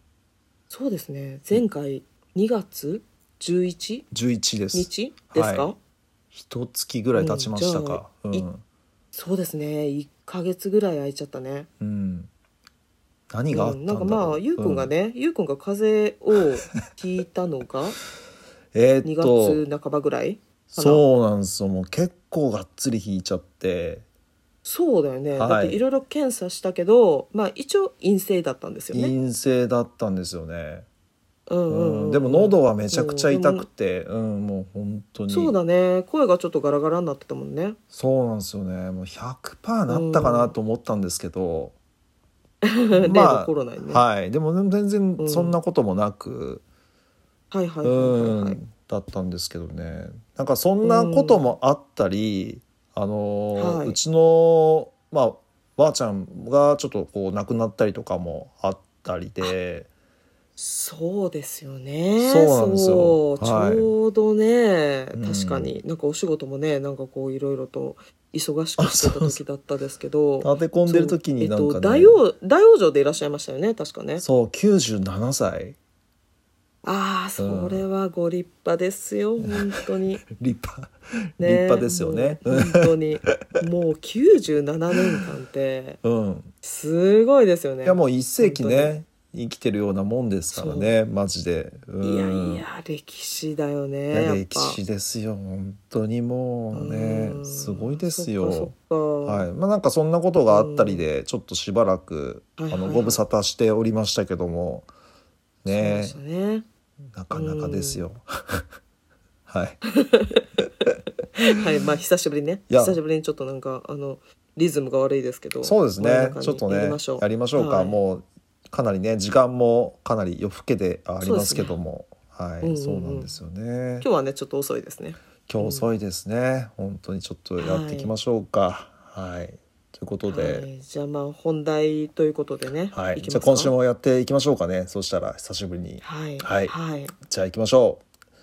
そうですね前回2月11 11です。日ですか、はい一月ぐらい経ちましたか。ううんじゃあん。そうですね1ヶ月ぐらい空いちゃったねうん。何があっうたん、んなだんろかう。まあゆうくんがん。ね、ゆうくんが風邪をひいたの がえ2ーっと。月半ばぐらいかなそうなんですよ。もう結構がっつり引いちゃって。そうだよね、はいだっていろいろ検査したけどまあ一応陰性だったんですよね、陰性だったんですよね。うんううんうんん、でも喉はめちゃくちゃ痛くて、うん、もう本当に。そうだね声がちょっとガラガラになってたもんねそうなんですよね。もう100パーなったかなと思ったんですけど。 例のコロナにね、はい、でも全う然んそんなこともなく、はいはういはいはいん、はいだったんですけどね。なんかそんなこともあったり、あのー、はいうちのまあばあちゃんがちょっとこう亡くなったりとかもあったりで。そうですよねそうなんですよそうはいちょうどね、うん確かになんかお仕事もねなんかこういろいろと忙しくしてた時だったですけど立て込んでる時になんそうかえねっ、と、大王大往生でいらっしゃいましたよね確かねそう97歳ああそれはご立派ですよ、本 当に、ね、立派、立派ですよねもう本当にもう97年間ってうんすごいですよねいやもう一世紀ね生きてるようなもんですからねマジで、うん、いやいや歴史だよねいややっぱ歴史ですよ本当にもうねうんすごいですそっよかそっかはいまあなんかそんなことがあったりでちょっとしばらくあはいはいのご無沙汰しておりましたけどもそうねでしたね。なかなかですよ はいはい、まあ久しぶりね。いや久しぶりにちょっとなんかあのリズムが悪いですけど。そうです真んね中にちょっとねやりましょう。やりましょうか、はいもうかなりね時間もかなり夜更けでありますけども、はい、うんうんうんそうなんですよね今日はねちょっと遅いですね。今日遅いですね、本当にちょっとやっていきましょうかはい、ということはで、い、じゃあまあ本題ということでね。はいいきじゃあま今すか。週もやっていきましょうかねそしたら久しぶりにはいはいはい、じゃあ行きましょう